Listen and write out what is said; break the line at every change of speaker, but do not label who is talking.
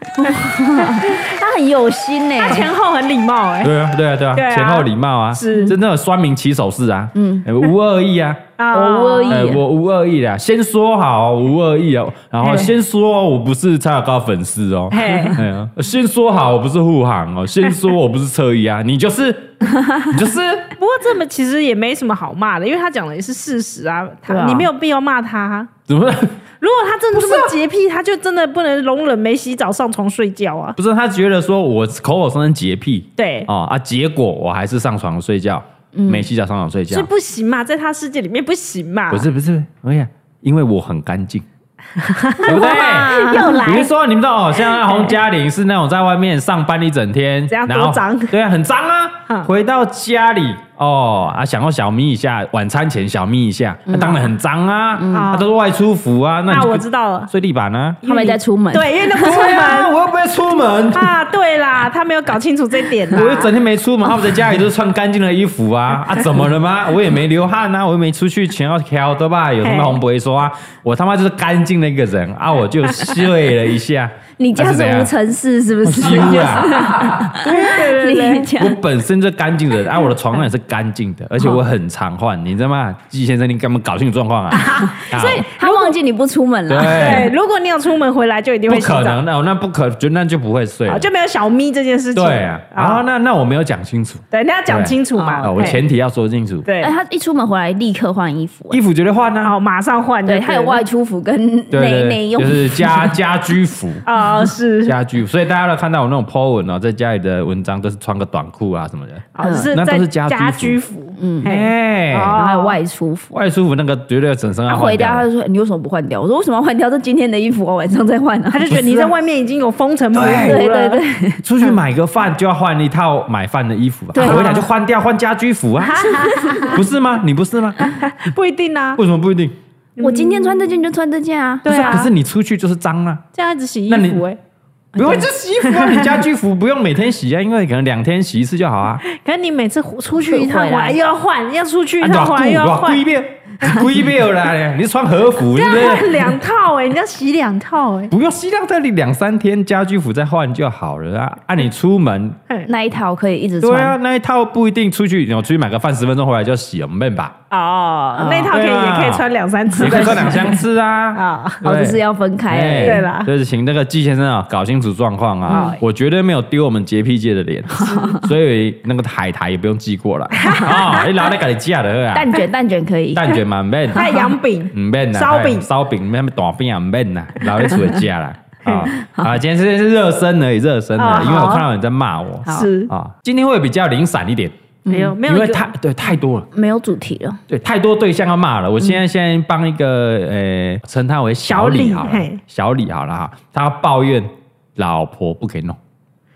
呢、
他很有心呢、
他前后很礼貌哎，
对啊，对啊，对啊，
对啊
前后礼貌啊，
是
真的有酸民起手式啊，嗯，无恶意啊。
啊
我恶意
呃，我无恶意啦，先说好无恶意哦，然后
嘿
先说我不是蔡小高粉丝哦，
嘿
哎呀先说好我不是护航哦，先说我不是侧翼啊，你就是你就是，
不过这么其实也没什么好骂的，因为他讲的也是事实啊，他
对啊
你没有必要骂他。
怎么
如果他真的这么洁癖，他就真的不能容忍没洗澡上床睡觉啊
。不是他觉得说我口口声声洁癖
对，
哦啊，结果我还是上床睡觉，没洗澡上床睡觉
所以，不行嘛，在他世界里面不行嘛。
不是不是，我跟你讲，因为我很干净，对不 对？
又
比如
来，
说，你们知道哦，像洪嘉玲是那种在外面上班一整天，
怎样
然后
多脏
对啊，很脏啊。
嗯
回到家里哦啊，想要小眯一下，晚餐前小眯一下，那当然很脏啊，那都是外出服啊。那
嗯那
你
我知道了，
睡地板呢？
他没在出门，
对，因为那不出
对啊，
门
我又不会出 门，
啊。对啦，他没有搞清楚这点 啦。
我一整天没出门，他们在家里都是穿干净的衣服啊啊，怎么了吗？我也没流汗啊，我又没出去前要挑对吧？有什么
嘿
红不会说啊？我他妈就是干净的一个人啊，我就睡了一 下。
你家
那
是
怎
无
样
尘室是不是？
几乎 啦，
对 对对
你家
我本身就干净的 人，啊，我的床上也是干净的，而且我很常换，你知道吗？季先生，你根本搞清楚状况 啊！所以
他忘记你不出门了。
对，
对，
如果你有出门回来，就一定会
不
洗
可
澡
能，的，那不可，就那就不会睡
啊
了。
就没有小咪这件事情。
对啊，啊，那那我没有讲清楚
对，那要哦讲清楚嘛。
啊，我
嘿
前提要说清楚，
对
哎，，他一出门回来立刻换衣服、哎
衣服绝对换
然
啊，
后马上换就
对
对了。
他有外出服跟
对
内内
对，
用
就
服，
是 家家居服。
啊， 是
家居服，所以大家都看到我那种 po 文哦，在家里的文章都是穿个短裤啊什么的。
哦，就是
那都
在
是家居
家
服
居服，嗯，
哎，
哦啊
然后还有外出服。
外出服那个绝对整身
他
要
回
换掉
家他就说：“你为什么不换掉？”我说：“为什么要换掉？这今天的衣服，我晚上再换啊
他。就觉得你在外面已经有风尘仆 仆
对
了，
对对，
出去买个饭就要换一套买饭的衣服吧，
对
啊回来就换掉换家居 服啊，不是吗？你不是吗？
不一定啊，
为什么不一定？
我今天穿这件就穿这件啊。
对
不是
啊，
可是你出去就是脏啊，
这样子洗衣
那你
服哎，
不用这洗衣服啊，你家居服不用每天洗啊，因为可能两天洗一次就好 啊。
可是你每次出去一趟哎
回
回
来
来又要换，要出去一
啊，暖
趟回
裤
来又要
暖裤一
换，
遍，一遍啦，你是穿和服对不
要啊换
对？
两套哎，你要洗两套哎，
不用洗到这里两三天，家居服再换就好了啊。啊，你出门
嘿
那一套可以一直
对啊，
穿，
那一套不一定出去，你出去买个饭，十分钟回来就要洗，我们笨吧？
嗯
哦，那套可以
对啊
也可以穿两三次
也可以
的
穿两相次啊。
啊，
对
哦，就是要分
哎
开。
对啦
就是请那个季先生啊搞清楚状况啊
嗯，
我绝对没有丢我们洁癖界的脸， 所以那个海苔也不用寄过 来啊，你拿来给你寄的啊，
蛋卷蛋卷可以，
蛋卷嘛唔免，
太阳饼
唔免啦，
烧饼
哎烧饼咩大饼啊唔免啦，拿来出来寄啦。 啊啊！今天是是热身而已，热身而
哦
已，因为我
好
看到你在骂我
好
是
啊。今天会比较零散一点，
没有没有
因为
一个
太对太多了，
没有主题了。
对，太多对象要骂了。我现在现在帮一个呃，称他为小李好
小
了
李嘿，
小李好了哈，他抱怨老婆不给弄。